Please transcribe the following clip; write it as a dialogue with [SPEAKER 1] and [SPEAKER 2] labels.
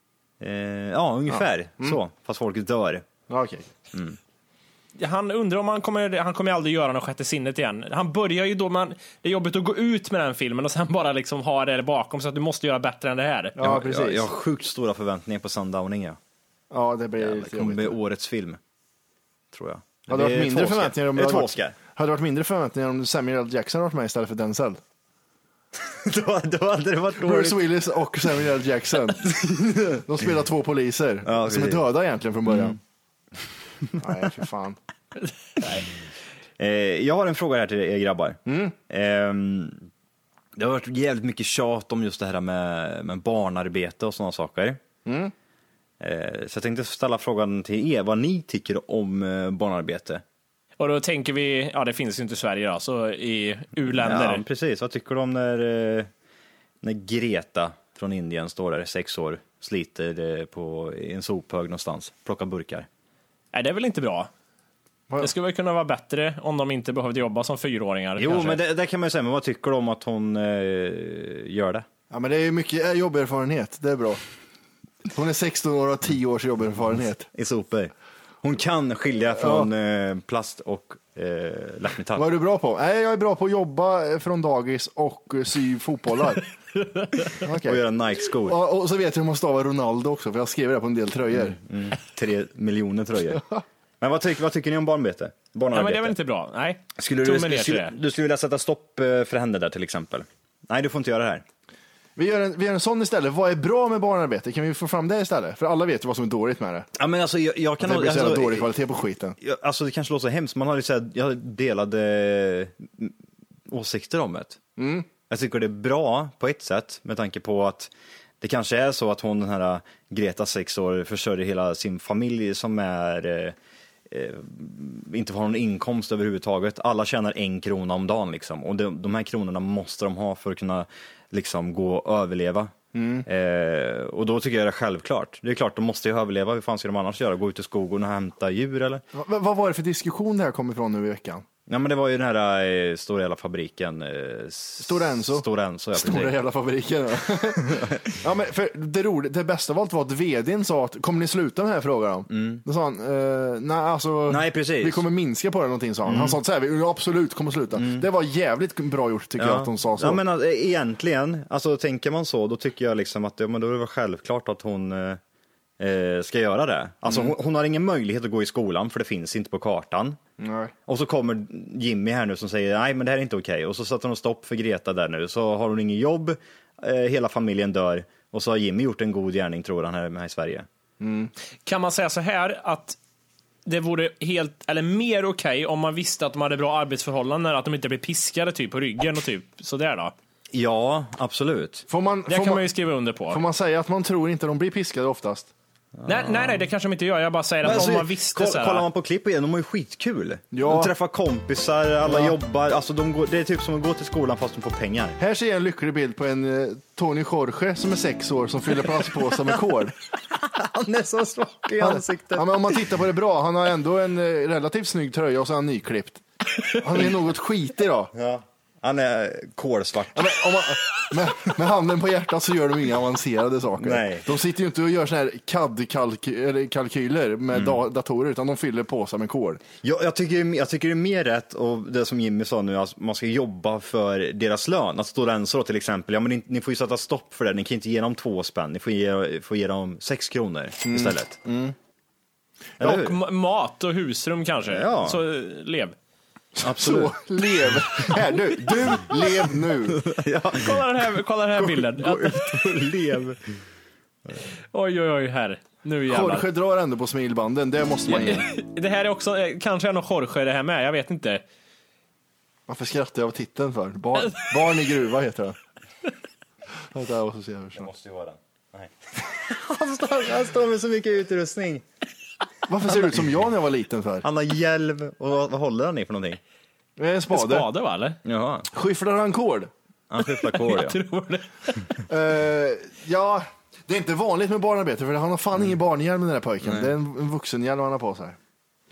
[SPEAKER 1] Eh, ja, ungefär
[SPEAKER 2] Mm.
[SPEAKER 1] så. Fast folk dör.
[SPEAKER 2] Ja, okej.
[SPEAKER 3] Han undrar om han kommer, han kommer aldrig göra något sjätte sinnet igen. Han börjar ju då, man, det är jobbigt att gå ut med den filmen och sen bara liksom ha det bakom så att du måste göra bättre än det här.
[SPEAKER 2] Ja,
[SPEAKER 1] jag,
[SPEAKER 2] precis.
[SPEAKER 1] Jag, jag har sjukt stora förväntningar på Sundowning. Ja.
[SPEAKER 2] Ja, det blir
[SPEAKER 1] Det
[SPEAKER 2] lite
[SPEAKER 1] kommer bli
[SPEAKER 2] jobbigt.
[SPEAKER 1] årets film. Tror jag.
[SPEAKER 2] Hade det
[SPEAKER 1] är
[SPEAKER 2] varit mindre
[SPEAKER 1] två Oscar.
[SPEAKER 2] förväntningar om
[SPEAKER 1] Är det
[SPEAKER 2] hade
[SPEAKER 1] två
[SPEAKER 2] varit-
[SPEAKER 1] Oscar?
[SPEAKER 2] Hade det varit mindre förväntningar om Samuel L. Jackson hade varit med istället för Denzel?
[SPEAKER 1] då, då hade det varit dåligt.
[SPEAKER 2] Bruce Willis och Samuel L. Jackson. De spelar två poliser
[SPEAKER 1] Ja,
[SPEAKER 2] som är
[SPEAKER 1] precis. Mm.
[SPEAKER 2] döda egentligen från början. Nej, för fan.
[SPEAKER 1] Eh, jag har en fråga här till er grabbar.
[SPEAKER 2] Mm.
[SPEAKER 1] Ehm, det har varit jävligt mycket tjat om just det här med, med barnarbete och sådana saker.
[SPEAKER 2] Mm.
[SPEAKER 1] Eh, så jag tänkte ställa frågan till er, vad ni tycker om eh, barnarbete?
[SPEAKER 3] Och då tänker vi, ja det finns ju inte i Sverige då, så i
[SPEAKER 1] Ja,
[SPEAKER 3] u-länder.
[SPEAKER 1] precis. Vad tycker du om när, eh, när Greta från Indien står där i sex år, sliter eh, på i en sophög någonstans, plockar burkar?
[SPEAKER 3] Nej, det är väl inte bra? Det skulle väl kunna vara bättre om de inte behövde jobba som fyraåringar.
[SPEAKER 1] Jo,
[SPEAKER 3] kanske.
[SPEAKER 1] men det, det kan man ju säga, men vad tycker du om att hon eh, gör det?
[SPEAKER 2] Ja, men det är ju mycket eh, jobberfarenhet, det är bra. Hon är 16 år och har 10 års jobberfarenhet.
[SPEAKER 1] I sopor. Hon kan skilja från eh, plast och eh, lagt
[SPEAKER 2] Vad
[SPEAKER 1] metall.
[SPEAKER 2] är du bra på? Nej, jag är bra på att jobba eh, från dagis och eh, sy fotbollar. Okej.
[SPEAKER 1] Och göra Nike-skor.
[SPEAKER 2] och, och så vet jag hur man stavar Ronaldo också, för jag skriver det på en del tröjor.
[SPEAKER 1] mm. Tre miljoner tröjor. Men vad tycker, vad tycker ni om barnbete?
[SPEAKER 3] Nej,
[SPEAKER 1] Barnarbete?
[SPEAKER 3] men det är väl inte bra? Nej.
[SPEAKER 1] Skulle du,
[SPEAKER 3] Tummen ner
[SPEAKER 1] skulle,
[SPEAKER 3] till
[SPEAKER 1] skulle,
[SPEAKER 3] det.
[SPEAKER 1] du skulle vilja sätta stopp eh, för henne där till exempel? Nej, du får inte göra det här.
[SPEAKER 2] Vi, gör en, vi gör en sån istället. Vad är bra med barnarbete? Kan vi få fram det istället? För alla vet ju vad som är dåligt med det.
[SPEAKER 1] Ja, men alltså, jag, jag kan...
[SPEAKER 2] Det blir så jävla
[SPEAKER 1] alltså,
[SPEAKER 2] dålig kvalitet på skiten.
[SPEAKER 1] jag, alltså, det kanske låter så hemskt, man har ju så här, jag har delade eh, åsikter om det. Jag tycker det är bra på ett sätt med tanke på att det kanske är så att hon, den här äh, Greta, sex år, försörjer hela sin familj som är eh, inte har någon inkomst överhuvudtaget. Alla tjänar en krona om dagen liksom. Och de, de här kronorna måste de ha för att kunna liksom gå och överleva. Eh, och då tycker jag det är självklart. Det är klart, de måste ju överleva. Hur fan ska de annars göra? Gå ut i skogen och hämta djur eller?
[SPEAKER 2] Va- va- vad var det för diskussion det här kom ifrån nu i veckan?
[SPEAKER 1] Ja men det var ju den här eh, stora jävla fabriken. Eh, Stora
[SPEAKER 2] Enso.
[SPEAKER 1] Stora Enso, ja
[SPEAKER 2] Stora
[SPEAKER 1] precis.
[SPEAKER 2] jävla fabriken. ja. ja, men för det, roligt, det bästa av allt var att vdn sa att kommer ni sluta med den här frågan? Mm. Då sa han, eh, nej alltså,
[SPEAKER 1] Nej, precis.
[SPEAKER 2] vi kommer minska på det någonting sa han. Han sa så här, vi absolut kommer sluta. Det var jävligt bra gjort tycker jag att de sa så.
[SPEAKER 1] Ja, men alltså, egentligen, alltså tänker man så, då tycker jag liksom att ja, men då är det väl självklart att hon eh, eh, ska göra det. Alltså
[SPEAKER 2] Mm.
[SPEAKER 1] hon, hon har ingen möjlighet att gå i skolan för det finns inte på kartan.
[SPEAKER 2] Nej.
[SPEAKER 1] Och så kommer Jimmy här nu som säger nej men det här är inte okej och så sätter de stopp för Greta där nu så har hon ingen jobb, eh, hela familjen dör och så har Jimmy gjort en god gärning tror han här, här i Sverige.
[SPEAKER 3] Kan man säga så här att det vore helt, eller mer okej om man visste att de hade bra arbetsförhållanden, att de inte blev piskade typ på ryggen och typ sådär då.
[SPEAKER 1] Ja, absolut.
[SPEAKER 2] Får, man,
[SPEAKER 3] Det
[SPEAKER 2] får,
[SPEAKER 3] kan
[SPEAKER 2] man,
[SPEAKER 3] man ju skriva under på.
[SPEAKER 2] får man säga att man tror inte de blir piskade oftast?
[SPEAKER 3] Nej, nej, nej, det kanske de inte gör. Jag bara säger att
[SPEAKER 1] Men alltså,
[SPEAKER 3] om man visste
[SPEAKER 1] koll,
[SPEAKER 3] så här.
[SPEAKER 1] Kollar man på klipp igen, de har ju skitkul.
[SPEAKER 2] Ja.
[SPEAKER 1] De träffar kompisar, alla jobbar. Alltså, de går, det är typ som att gå till skolan fast de får pengar.
[SPEAKER 2] Här ser jag en lycklig bild på en eh, Tony Jorge som är sex år som fyller plastpåsar med kol.
[SPEAKER 1] Han är så svag i
[SPEAKER 2] Han, ja, men om man tittar på det bra, han har ändå en eh, relativt snygg tröja och så är han nyklippt. Han är något skitig då.
[SPEAKER 1] Ja. Han är kolsvart.
[SPEAKER 2] Ja, men om man, med, med handen på hjärtat så gör de inga avancerade saker.
[SPEAKER 1] Nej.
[SPEAKER 2] De sitter ju inte och gör såna här CAD-kalkyler med da, datorer utan de fyller påsar med kol.
[SPEAKER 1] Jag, jag, tycker, jag tycker det är mer rätt, och det som Jimmy sa nu, att man ska jobba för deras lön. Att Stora då till exempel, ja men ni, ni får ju sätta stopp för det, ni kan inte ge dem två spänn, ni får ge, får ge dem sex kronor istället. Eller
[SPEAKER 3] Och
[SPEAKER 1] hur?
[SPEAKER 3] ma- mat och husrum kanske.
[SPEAKER 1] Ja.
[SPEAKER 3] Så eh, lev.
[SPEAKER 1] Absolut.
[SPEAKER 2] Så, lev! Här, du, du, lev nu!
[SPEAKER 3] Kolla den här, kolla den här bilden.
[SPEAKER 1] Gå ut och lev.
[SPEAKER 3] Oj, oj, oj, här. Nu jävlar.
[SPEAKER 2] Jorge drar ändå på smilbanden, det måste man ge.
[SPEAKER 3] Det här är också, eh, kanske är någon Jorge det här med, jag vet inte.
[SPEAKER 2] Varför skrattar jag av titeln för? Barn, barn i gruva heter den. Vänta, jag måste se här först.
[SPEAKER 1] måste ju vara den. Nej. han, står, han står med så mycket utrustning.
[SPEAKER 2] Varför ser du ut som jag när jag var liten för?
[SPEAKER 1] Han har hjälm och vad, vad håller han i för någonting?
[SPEAKER 2] Det är En
[SPEAKER 3] En
[SPEAKER 2] spade.
[SPEAKER 3] spade va, eller?
[SPEAKER 1] Jaha,
[SPEAKER 2] Skyfflar han kol?
[SPEAKER 1] han skyfflar kol ja.
[SPEAKER 3] Tror det.
[SPEAKER 2] Eh, ja, det är inte vanligt med barnarbete för han har fan ingen barnhjälm den där pojken. Det är en, en vuxenhjälm han har på sig.